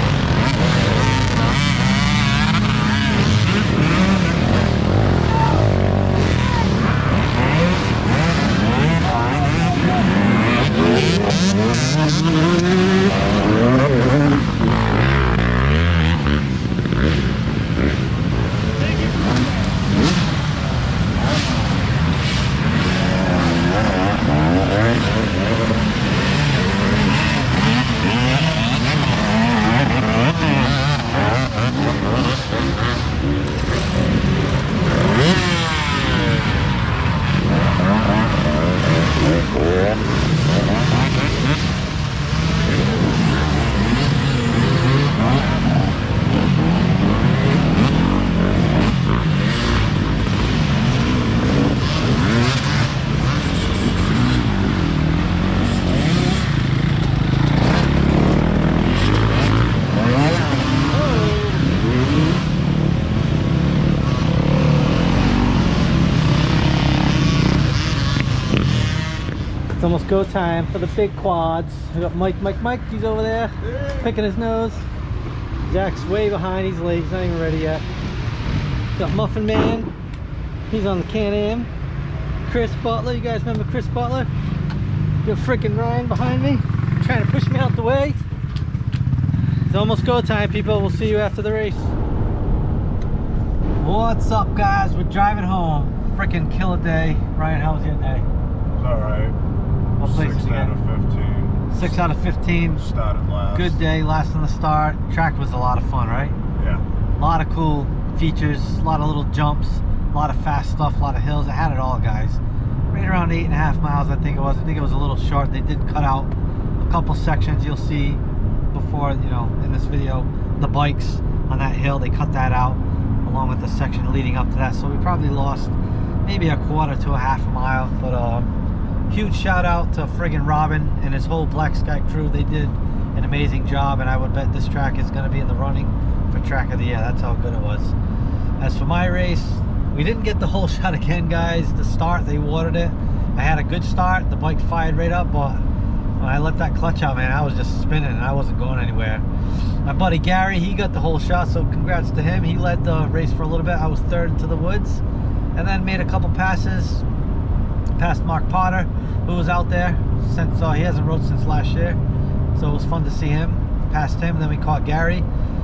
Go time for the big quads. We got Mike, Mike, Mike, he's over there picking his nose. Jack's way behind, he's late, he's not even ready yet. Got Muffin Man, he's on the Can-Am. Chris Butler, you guys remember Chris Butler? Got freaking Ryan behind me, trying to push me out the way. It's almost go time, people. We'll see you after the race. What's up, guys? We're driving home. Freaking killer day. Ryan, how was your day? It's alright. What place Six out of 15. Six out of 15. Started last. Good day, last in the start. Track was a lot of fun, right? Yeah. A lot of cool features, a lot of little jumps, a lot of fast stuff, a lot of hills. It had it all, guys. Right around eight and a half miles, I think it was. I think it was a little short. They did cut out a couple sections you'll see before, you know, in this video. The bikes on that hill, they cut that out along with the section leading up to that. So we probably lost maybe a quarter to a half a mile. But um, huge shout out to friggin' Robin and his whole Black Sky crew. They did an amazing job, and I would bet this track is going to be in the running for track of the year. That's how good it was. As for my race, we didn't get the whole shot again, guys. The start, they watered it. I had a good start. The bike fired right up, but when I let that clutch out, man, I was just spinning and I wasn't going anywhere. My buddy Gary, he got the whole shot, so congrats to him. He led the race for a little bit. I was third into the woods, and then made a couple passes past Mark Potter, who was out there since uh, he hasn't rode since last year. So it was fun to see him. Past him, then we caught Gary.